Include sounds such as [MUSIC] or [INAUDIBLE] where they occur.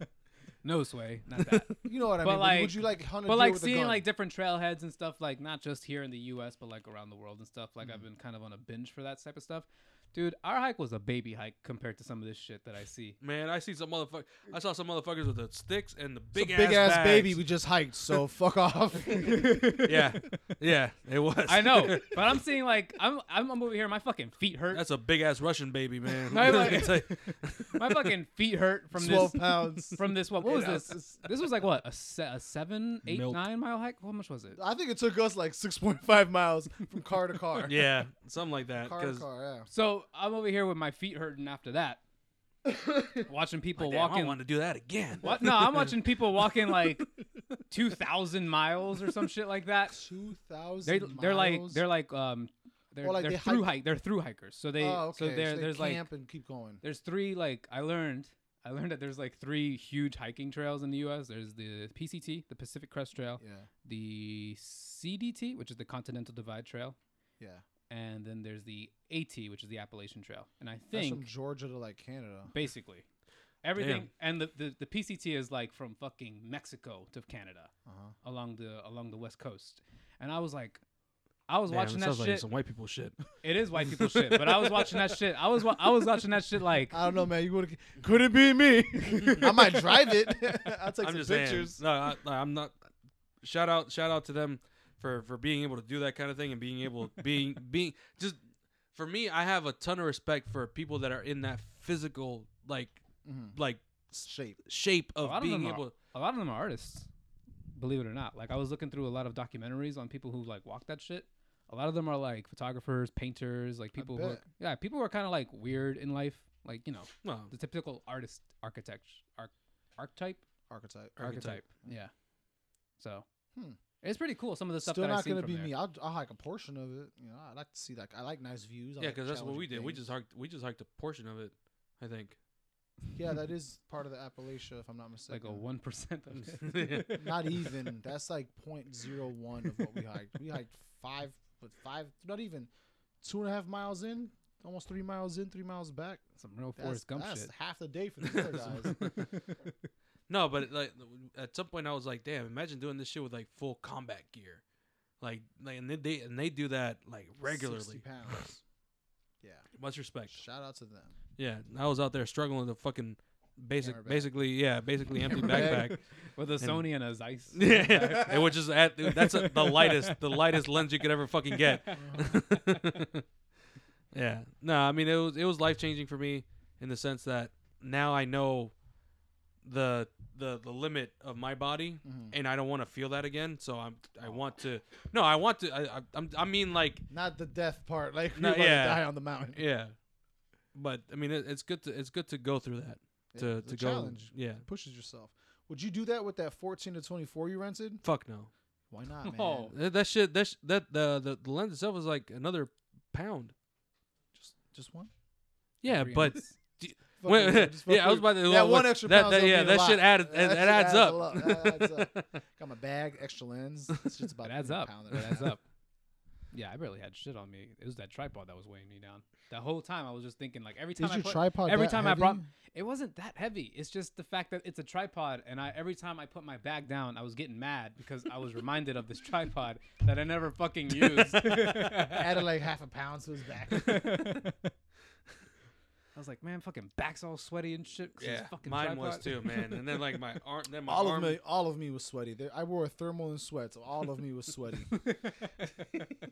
No sway, not that. You know what I But mean. like- would you like hunt a but deer like with a seeing gun? like different trailheads and stuff like not just here in the US but like around the world and stuff like I've Mm-hmm. been kind of on a binge for that type of stuff. Dude, our hike was a baby hike compared to some of this shit that [LAUGHS] I see. Man, I see some motherfucker. I saw some motherfuckers with the sticks and the big big ass, ass bags. baby we just hiked, so [LAUGHS] fuck [LAUGHS] off. [LAUGHS] yeah, yeah, it was. I know, but I'm seeing like I'm I'm, I'm over here my fucking feet [LAUGHS] hurt. That's a big ass Russian baby, man. [LAUGHS] I Let me like- tell you. my fucking feet hurt from this Twelve pounds. from this what, what was Eight this? This was like what a, se- a seven, eight, nine Milk. mile hike. How much was it? I think it took us like six point five miles from car to car. [LAUGHS] yeah, something like that. Car to 'cause- car, So I'm over here with my feet hurting [LAUGHS] after that, yeah. watching people Like, damn, I walking. want to do that [LAUGHS] again. What? No, I'm watching people walking like two thousand miles or some shit like that. Two They thousand miles. they're like they're like um they're, Or, like, they're they through hike- hike they're through hikers. So they oh, okay. so there they there's like camp and keep going. there's three like I learned I learned that there's like three huge hiking trails in the U.S. There's the PCT, the Pacific Crest Trail, Yeah, the CDT, which is the Continental Divide Trail, yeah. and then there's the AT, which is the Appalachian Trail. And I That's from think Georgia to like Canada. basically everything and the, the the PCT is like from fucking Mexico to Canada Uh-huh. along the along the west coast and i was like i was Damn, watching it that sounds shit like some white people shit. it is white people shit but i was watching that shit i was wa- i was watching that shit like I don't know, man. You would could it be [LAUGHS] me? I might drive it. [LAUGHS] I'll take I'm some just saying. pictures. No, I, no, I'm not. Shout out, shout out to them for for being able to do that kind of thing and being [LAUGHS] able being being just for me. I have a ton of respect for people that are in that physical like Mhm. like Shape. shape Oh, a lot of of being them able. are, a lot of them are artists believe it or not like i was looking through a lot of documentaries on people who like walk that shit a lot of them are like photographers painters like people who are, bet. yeah people who are kind of like weird in life like you know No, the typical artist architect arch, archetype Archetype. Archetype. yeah so Hmm. it's pretty cool some of the stuff Still that i not seen gonna from be there. me. I'll, I'll hike a portion of it. You know, I like to see like I like nice views. I yeah, like because that's what we did. challenging We things. just hiked. We just hiked a portion of it. I [LAUGHS] think. Yeah, that is part of the Appalachia, if I'm not It's like a mistaken. one percent [LAUGHS] of it. [LAUGHS] not even. That's like 0.01 of what we hiked. We hiked five, but five, not even two and a half miles in, almost three miles in, three miles back. [LAUGHS] some real That's, Forrest Gump that's [LAUGHS] shit. half the day for the other [LAUGHS] guys. No, but like at some point I was like, damn, imagine doing this shit with like full combat gear. Like, like and they, they and they do that like regularly. 60 pounds. Yeah. Much respect. Shout out to them. Yeah, I was out there struggling with a fucking basic, Camera bag. basically, yeah, basically empty Camera backpack. with a Sony and [LAUGHS] a Zeiss. [LAUGHS] yeah, [LAUGHS] and which is at that's a, the lightest, the lightest lens you could ever fucking [LAUGHS] get. [LAUGHS] yeah, no, I mean it was it was life changing for me in the sense that now I know the the the limit of my body, Mm-hmm. and I don't want to feel that again. So I'm I want to no, I want to I I, I'm, I mean like Not the death part, like No, we want yeah. to die on the mountain. yeah, but I mean it, it's good to it's good to go through that Yeah, to it's to a go challenge. yeah. Pushes yourself. Would you do that with that 14 to 24 you rented? Fuck no. [LAUGHS] Why not, man? Oh. That, that shit. That sh- that the, the the lens itself is like another pound. Just just one. Yeah, Every but [LAUGHS] ounce. Fuck Wait, [LAUGHS] it, man. Just fuck yeah, I was it. about to. that well, one what- extra that, pound's that, gonna yeah, be a that lot. shit adds. That That, shit adds, adds a up. lot. That adds [LAUGHS] Got my bag, extra lens. It's just about It adds three up. pounds. It [LAUGHS] adds up. Yeah, I barely had shit on me. It was that tripod that was weighing me down. The whole time I was just thinking, like every time Is I your put, tripod every that time I brought, heavy? it wasn't that heavy. It's just the fact that it's a tripod, and I every time I put my bag down, I was getting mad because I was reminded of this [LAUGHS] tripod that I never [LAUGHS] fucking used. [LAUGHS] Added like half a pound to his back. I was like, man, fucking back's all sweaty and shit. 'cause this Yeah, fucking mine was tripod." too, man. And then like my [LAUGHS] arm, then [LAUGHS] my all arm. of me, [LAUGHS] all of me was sweaty. There, I wore a thermal and sweat, so all of me [LAUGHS] was sweaty.